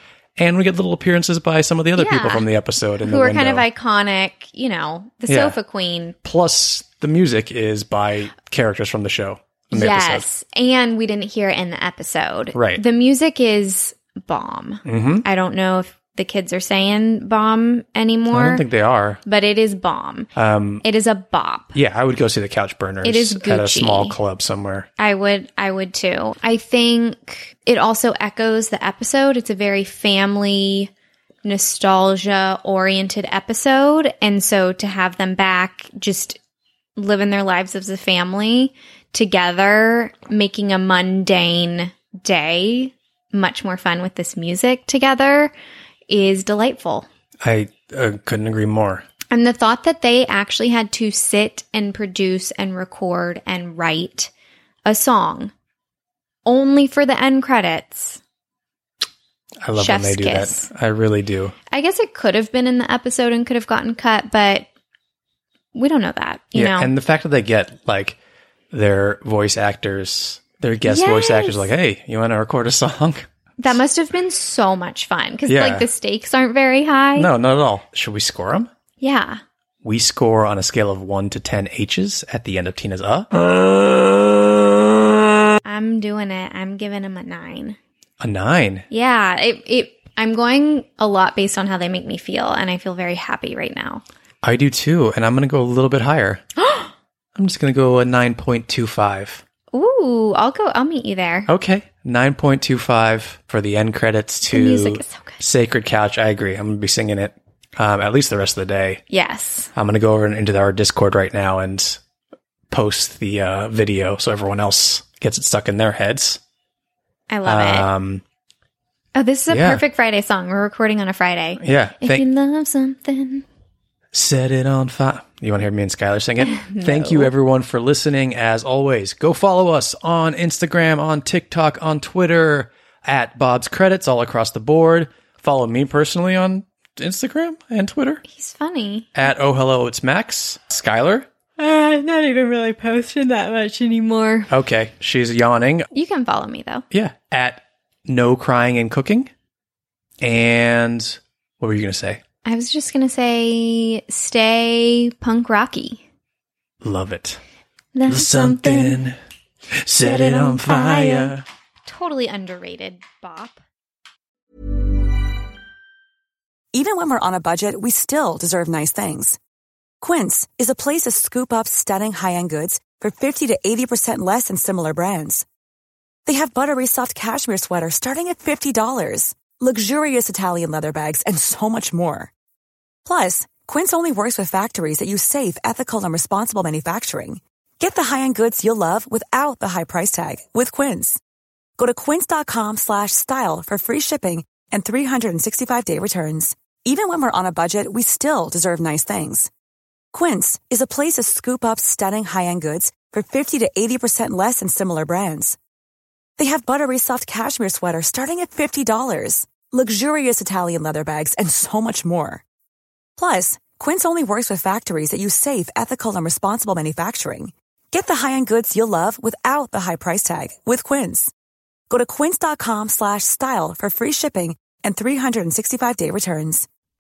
And we get little appearances by some of the other people Yeah. from the episode in Who the are window. kind of iconic, you know, the Yeah. sofa queen Plus the music is by characters from the show. from the episode. Yes, and we didn't hear it in the episode. Right. The music is bomb. Mhm. I don't know if the kids are saying bomb anymore, I don't think they are. but it is bomb. Um, It is a bop. yeah, I would go see the Couch Burners It is at a Gucci. small club somewhere. I would I would too. I think it also echoes the episode. It's a very family nostalgia oriented episode and so to have them back just living their lives as a family together, making a mundane day much more fun with this music together is delightful. I uh, couldn't agree more. And the thought that they actually had to sit and produce and record and write a song only for the end credits. I love when they Chef's do kiss. that. I really do. I guess it could have been in the episode and could have gotten cut, but we don't know that. You know, and the fact that they get like their voice actors, their guest voice Yes. actors, like, hey, you want to record a song? that must have been so much fun because Yeah. like the stakes aren't very high. no, not at all. Should we score them? Yeah. We score on a scale of one to ten H's at the end of Tina's uh. I'm doing it. I'm giving him a nine. A nine. Yeah. It, it, I'm going a lot based on how they make me feel, and I feel very happy right now. I do too, and I'm gonna go a little bit higher. I'm just gonna go a nine point two five. Ooh, I'll go. I'll meet you there. Okay. 9.25 for the end credits to music is so Sacred Couch. I agree. I'm going to be singing it um, at least the rest of the day. Yes. I'm going to go over and- into our Discord right now and post the uh, video so everyone else gets it stuck in their heads. I love it. um, Oh, this is a yeah. perfect Friday song. We're recording on a Friday. Yeah. If Thank- you love something, Set it on fire. You want to hear me and Skylar sing it? Thank you, everyone, for listening. As always, go follow us on Instagram, on TikTok, on Twitter, at Bob's Credits, all across the board. Follow me personally on Instagram and Twitter. he's funny. at oh hello it's max skylar Uh, not even really posting that much anymore. okay she's yawning You can follow me though. yeah at no crying and cooking and what were you gonna say I was just gonna say, stay punk rocky. love it That's something set it on fire totally underrated bop. Even when we're on a budget, we still deserve nice things. Quince is a place to scoop up stunning high-end goods for 50 to 80% less than similar brands. They have buttery soft cashmere sweaters starting at $50, luxurious Italian leather bags, and so much more. Plus, Quince only works with factories that use safe, ethical, and responsible manufacturing. Get the high-end goods you'll love without the high price tag with Quince. Go to quince.com slash style for free shipping and 365-day returns. Even when we're on a budget, we still deserve nice things. Quince is a place to scoop up stunning high-end goods for 50 to 80% less than similar brands. They have buttery soft cashmere sweaters starting at $50, luxurious Italian leather bags, and so much more. Plus, Quince only works with factories that use safe, ethical, and responsible manufacturing. Get the high-end goods you'll love without the high price tag with Quince. Go to quince.com slash style for free shipping and 365-day returns.